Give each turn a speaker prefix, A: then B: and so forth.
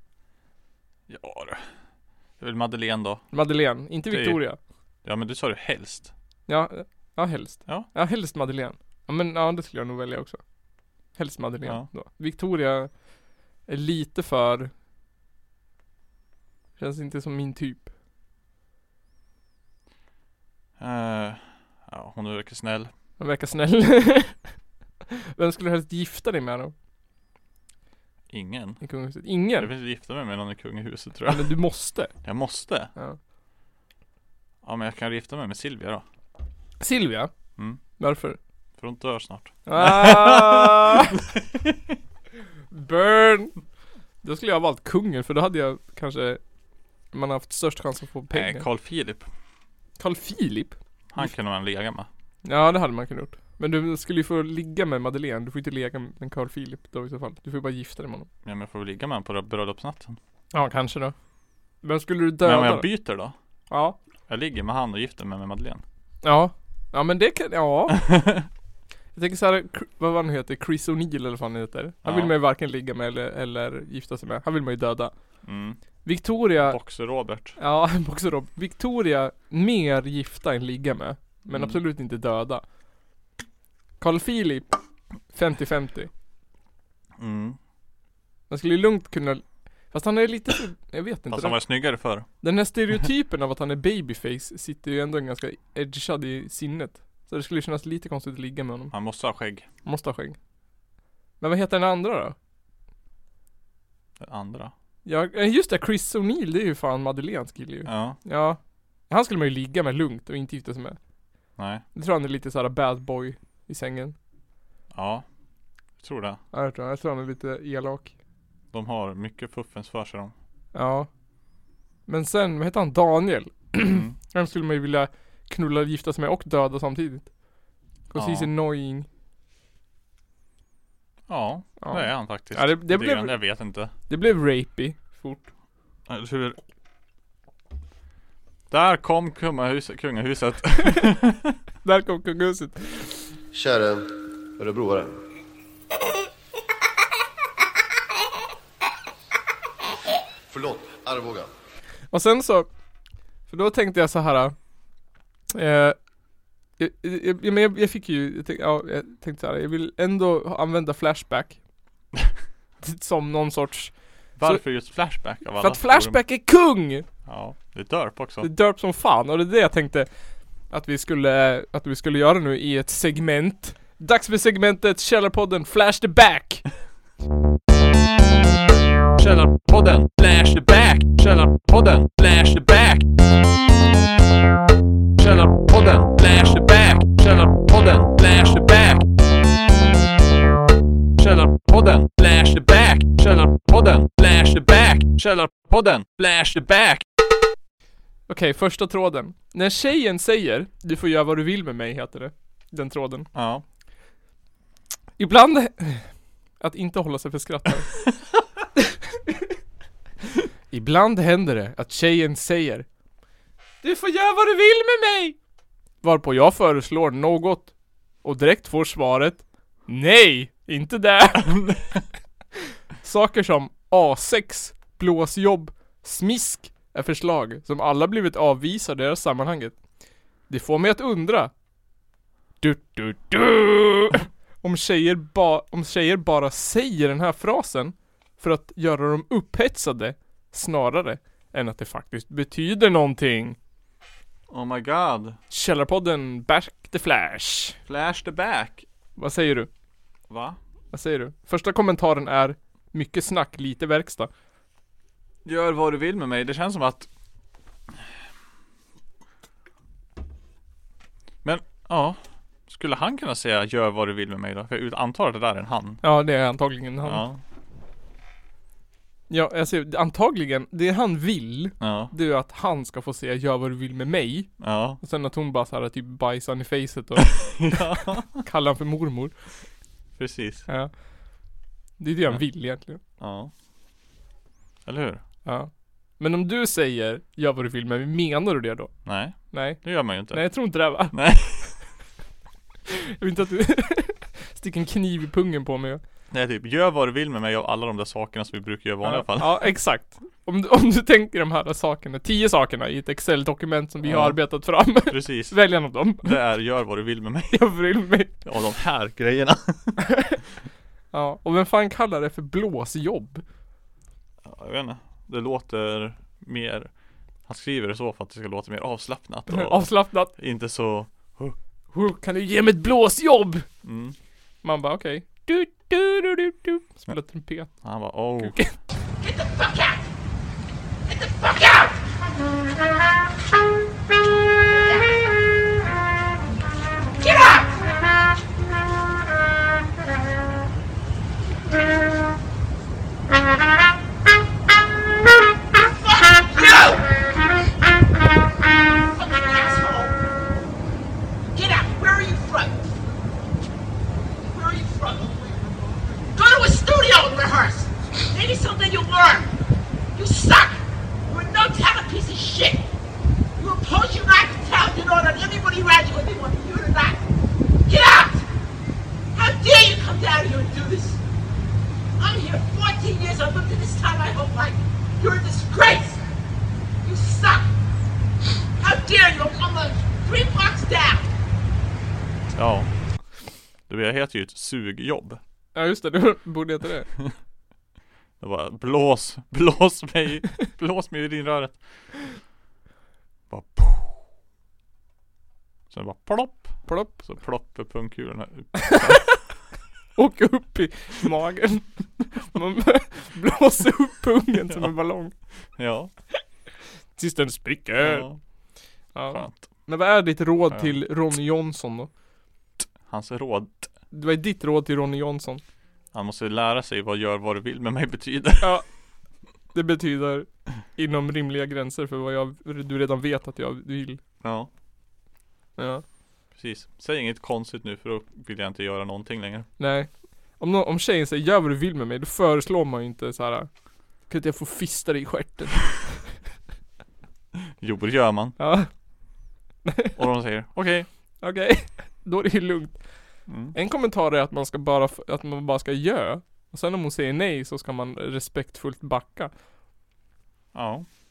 A: Ja du. Det är väl Madeleine då.
B: Madeleine, inte
A: Det är-
B: Victoria.
A: Ja men du sa du helst.
B: Ja, ja helst.
A: Ja.
B: ja, helst Madeleine. Ja men ja, det skulle jag nog välja också. Helst Madeleine
A: Ja.
B: då. Victoria är lite för Känns inte som min typ.
A: Eh, ja, hon verkar snäll.
B: Hon verkar snäll. Vem skulle du helst gifta dig med då?
A: Ingen.
B: I kungahuset?
A: Jag
B: Ingen?
A: vill inte gifta mig med någon i kungahuset tror jag.
B: Men du måste.
A: Jag måste.
B: Ja.
A: Ja men jag kan gifta mig med Silvia då.
B: Silvia?
A: Mm.
B: Varför?
A: För hon dör snart.
B: Ah! Burn! Då skulle jag ha valt kungen för då hade jag kanske Man har haft störst chans att få pengar
A: Nej, Eh, Carl Philip.
B: Carl Philip?
A: Han kunde man lega med.
B: Ja det hade man kunnat gjort Men du skulle ju få ligga med Madeleine, du får inte ligga med Carl Philip då i så fall Du får ju bara gifta dig med honom
A: Ja, men jag får väl ligga med honom på bröllopsnatten.
B: Ja kanske då Men skulle du
A: Men
B: döda
A: om jag
B: då?
A: byter då?
B: Ja
A: Jag ligger med han och gifter mig med Madeleine.
B: Ja Ja men det kan, ja Jag tänker såhär, vad han heter, Chris O'Neill eller vad han heter Han
A: Ja.
B: vill man ju varken ligga med eller, eller gifta sig med Han vill man ju döda
A: Mm.
B: Victoria
A: Boxer Robert.
B: Ja, Boxer Rob. Victoria, mer gifta än ligga med. Men
A: Mm.
B: absolut inte döda. Carl Philip, 50-50.
A: Mm.
B: Man skulle ju lugnt kunna... Fast han är lite... Jag vet inte.
A: Fast han var snyggare förr.
B: Den här stereotypen av att han är babyface sitter ju ändå ganska edgad i sinnet. Så det skulle kännas lite konstigt att ligga med honom.
A: Han måste ha skägg.
B: Måste ha skägg. Men vad heter den andra då?
A: Den andra.
B: Ja, eh, just det, Chris O'Neill, det är ju fan Madeleines kille ju.
A: Ja.
B: Ja. Han skulle man ju ligga med lugnt och inte gifta sig med.
A: Nej.
B: Jag tror han är lite såhär bad boy i sängen.
A: Ja. Jag tror det.
B: Ja, jag tror, jag tror han är lite elak.
A: De har mycket fuffens för sig de.
B: Ja. Men sen, vad heter han? Daniel.
A: Mm.
B: Vem skulle man ju vilja knulla, gifta sig med och döda samtidigt? 'Cause
A: Ja.
B: he's annoying.
A: Ja,
B: Ja.
A: det är han faktiskt.
B: Ja, det-
A: det,
B: det blev-
A: är han, jag vet inte.
B: Det blev rapey fort.
A: Eller Hur... Där kom kungahuset. kungahuset.
B: Där kom kungahuset.
C: Kära örebroare. Förlåt, Arboga.
B: Och sen så, för då tänkte jag så här. Eh, jag, jag, jag, men jag, jag fick ju, jag tänkte, ja, jag tänkte så här, jag vill ändå ha- använda Flashback. Som någon sorts,
A: Varför just Flashback av alla
B: för att Flashback är kung!
A: forum? Ja, det är Derp också.
B: Det är derp som fan och det är det jag tänkte att vi skulle, att vi skulle göra nu i ett segment. Dags för segmentet Källarpodden Flash the Back!
A: Källarpodden Flashback! Källarpodden Flashback! Källarpodden Flashback! Källarpodden Flashback! Källarpodden Flashback! Källarpodden Flashback! Källarpodden Flashback!
B: Okej, första tråden. När tjejen säger 'Du får göra vad du vill med mig' heter det. Den tråden.
A: Ja.
B: Ibland... Att inte hålla sig för skratt här. Ibland händer det att tjejen säger Du får göra vad du vill med mig! Varpå jag föreslår något och direkt får svaret Nej, inte där! Saker som A6, blåsjobb, smisk är förslag som alla blivit avvisade i det här sammanhanget. Det får mig att undra du, du, du. Om tjejer, ba- om tjejer bara säger den här frasen för att göra dem upphetsade snarare än att det faktiskt betyder någonting.
A: Oh my god.
B: Källarpodden Back the Flash.
A: Flashback.
B: Vad säger du?
A: Va?
B: Vad säger du? Första kommentaren är mycket snack, lite verkstad.
A: Gör vad du vill med mig. Det känns som att... Men, ja. Skulle han kunna säga 'Gör vad du vill med mig' då? För jag antar att det där är en han.
B: Ja, det är antagligen han. Ja,
A: Ja.
B: jag ser, antagligen, det han vill,
A: Ja.
B: det är att han ska få säga gör vad du vill med mig.
A: Ja.
B: Och sen att hon bara såhär typ bajsar han i facet och
A: ja.
B: kallar han för mormor.
A: Precis.
B: Ja. Det är det han vill egentligen.
A: Ja. Eller hur?
B: Ja. Men om du säger 'gör vad du vill' men menar du det då?
A: Nej,
B: Nej?
A: det gör man ju inte.
B: Nej jag tror inte det va?
A: Nej.
B: Jag vill inte att du sticker en kniv i pungen på mig.
A: Nej, typ 'Gör vad du vill med mig' av alla de där sakerna som vi brukar göra i vanliga
B: ja,
A: fall.
B: ja exakt. Om du, om du tänker de här sakerna, tio sakerna i ett Excel-dokument som vi
A: Ja.
B: har arbetat fram.
A: Precis.
B: Välj en av dem.
A: Det är 'Gör vad du vill med mig'
B: Jag vill mig.
A: av de här grejerna.
B: Ja, och vem fan kallar det för blåsjobb?
A: Ja, jag vet inte. Det låter mer... Han skriver det så för att det ska låta mer avslappnat och
B: Avslappnat.
A: inte så...
B: Huh, Kan du ge mig ett blåsjobb?
A: Mm.
B: Man bara okej. Du, du, du, du, du. Spela trumpet.
A: Han bara oh.
D: Get out! Where are you from? Where are you from? Go to a studio and rehearse. Maybe something you'll learn. You suck. You're a no talent piece of shit. You're a post you not talent. You know that everybody around you, whether they want you or not. Get out! How dare you come down here and do this? I'm here 14 years. I've lived in this town my whole life. You're a disgrace. You suck. How dare you? I'm uh, three blocks down.
A: Ja. Det heter ju ett sugjobb.
B: Ja just det, det borde heta det.
A: Det bara blås, blås mig, blås mig i urinröret. Bara poof. Sen bara plopp.
B: Plopp.
A: Så ploppar pungkulorna upp.
B: Åka upp i magen. Man blåser upp pungen som en ballong.
A: Ja.
B: Tills den spricker.
A: ja.
B: Ja.
A: Skönt.
B: Men vad är ditt råd
A: Ja.
B: till Ronny Jonsson då?
A: Hans råd.
B: Vad är ditt råd till Ronny Jonsson?
A: Han måste lära sig vad gör vad du vill med mig betyder.
B: Ja. Det betyder inom rimliga gränser för vad jag, du redan vet att jag vill.
A: Ja,
B: Ja.
A: precis. Säg inget konstigt nu för då vill jag inte göra någonting längre.
B: Nej. Om, nå- om tjejen säger 'gör vad du vill med mig' då föreslår man ju inte så här. Kan inte jag få fista dig i stjärten?
A: Jo, det gör man.
B: Ja,
A: Och de säger okej.
B: okej. Då är det ju lugnt.
A: Mm.
B: En kommentar är att man ska bara, f- att man bara ska gö. Och sen om hon säger nej så ska man respektfullt backa.
A: Ja.